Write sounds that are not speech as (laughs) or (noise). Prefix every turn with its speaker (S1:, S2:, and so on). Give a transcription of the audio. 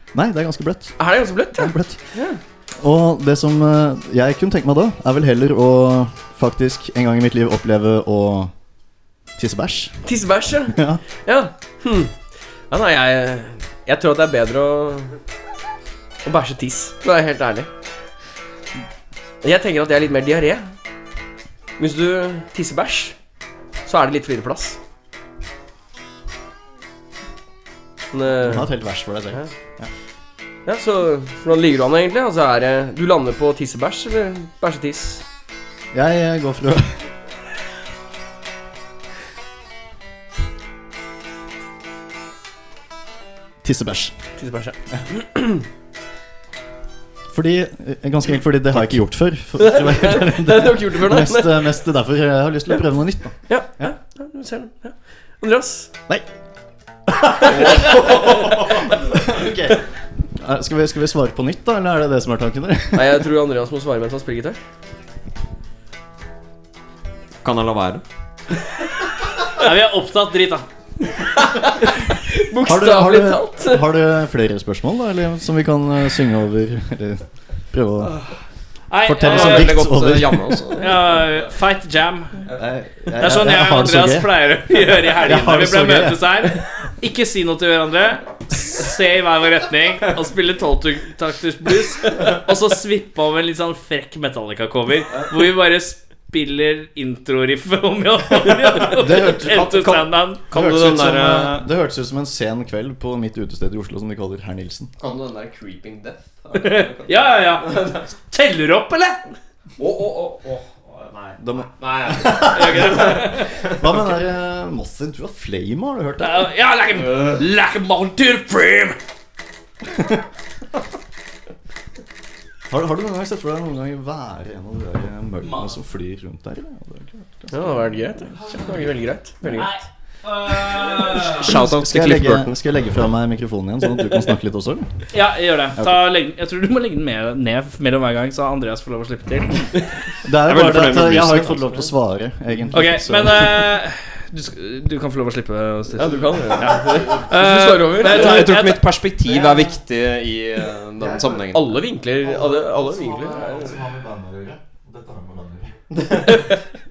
S1: Nei, det er ganske bløtt.
S2: Er det ganske bløtt, ja?
S1: Bløtt. Og det som eh, jeg kunne tenke meg da, er vel heller å faktisk en gang i mitt liv oppleve å tisse bæsj. (laughs)
S2: Tissebæsj, ja.
S1: Ja.
S2: ja. Hm. ja nei, jeg, jeg tror at det er bedre å, å bæsje tiss, for å være helt ærlig. Jeg tenker at det er litt mer diaré. Hvis du tisser bæsj, så er det litt for lite plass. Men, eh,
S1: Du har et helt vers for deg selv.
S2: ja, så hvordan ligger du an egentlig? Altså, er det, du lander på tissebæsj eller bæsjetiss?
S1: Jeg eh, går for å Tissebæsj.
S2: (laughs) Tissebæsj, ja.
S1: Fordi, eh, ganske enkelt fordi det har jeg ikke gjort før. For, det var helt ærlig.
S2: Det har du ikke gjort det før, (laughs) nei.
S1: mest, eh, mest derfor jeg har lyst til å prøve noe nytt. Da.
S2: Ja, ja, ja du ser det. Ja. Andreas? (laughs)
S1: Nei. Ok. Eh, Skal vi, skal vi svare på nytt, da? Eller er det det som er tanken? der?
S2: Nei, jeg tror Andreas må svare mens han spiller gitar.
S3: Kan jeg la være?
S4: Ja, vi er opptatt dritt, da.
S1: Har du, har,
S2: Bokstavelig talt.
S1: du, har du flere spørsmål da, eller, som vi kan eh, synge over? Eller prøve å
S4: Nei,
S1: Fortell
S4: eh,
S1: oss om
S3: Veldig
S1: dikt
S3: godt
S1: over.
S3: eh, jamme også.
S4: ja, Fight jam. Det er
S1: er
S4: sånn jeg og Andreas pleier å (laughs) gjøre i
S1: Jeg
S4: helgene. Vi
S1: har det
S4: ble
S1: så gøy, jeg.
S4: møtes her. Ikke si noe til hverandre. Se i hver vår retning og spille tolvtakters blues. Og så svippe av en litt sånn frekk Metallica-cover hvor vi bare spiller introriffet om ja,
S1: (laughs) Det hørtes-
S4: Into Sandman.
S1: Kan
S3: du den
S1: det, hørtes ut som,
S3: der,
S1: eh, det hørtes ut som en sen kveld på mitt utested i Oslo som de kaller Herr Nilsen.
S3: Kan du den der Creeping Death?
S4: Ja, ja, ja. Teller opp, eller?
S3: Å, å, å, å. Nei.
S1: Da må-
S4: Nei, jeg gjør ikke det.
S1: Hva med den der uh, Moth into a Flame? Har du hørt det?
S4: Ja, like a, like a mountain frame.
S1: Har, har du noen gang sett for deg noen gang være en av de der eh, møllene som flyr rundt der? eller? Det er ikke-
S2: Ja, det hadde vært greit. ja. Kjempe- Veldig greit. Veldig greit.
S3: Shoutout til
S1: Skal jeg,
S3: Cliff
S1: legge,
S3: Burton.
S1: skal jeg legge fra meg mikrofonen igjen, sånn at du kan snakke litt også? eller?
S4: Ja, jeg gjør det. Ta, legg, jeg tror du må legge den med, ned mellom hver gang, så Andreas får lov å slippe til.
S3: Jeg er
S1: Det er
S3: veldig
S1: jo bare det
S3: fornøyd med
S1: at eh, jeg har
S3: opplysningen,
S1: ikke fått lov til å svare, egentlig.
S4: Ok,
S1: så-
S4: men eh, du, sk- du kan få lov å slippe.
S2: Ja, du kan gjøre det.
S4: Eh,
S2: slår
S4: men
S2: over.
S4: jeg tar-
S3: Jeg tror
S4: jeg
S3: ikke mitt perspektiv er viktig i eh, den sammenhengen.
S2: Alle vinkler Alle, alle vinkler er-
S1: har med bandet å gjøre. Dette har med bandet å gjøre.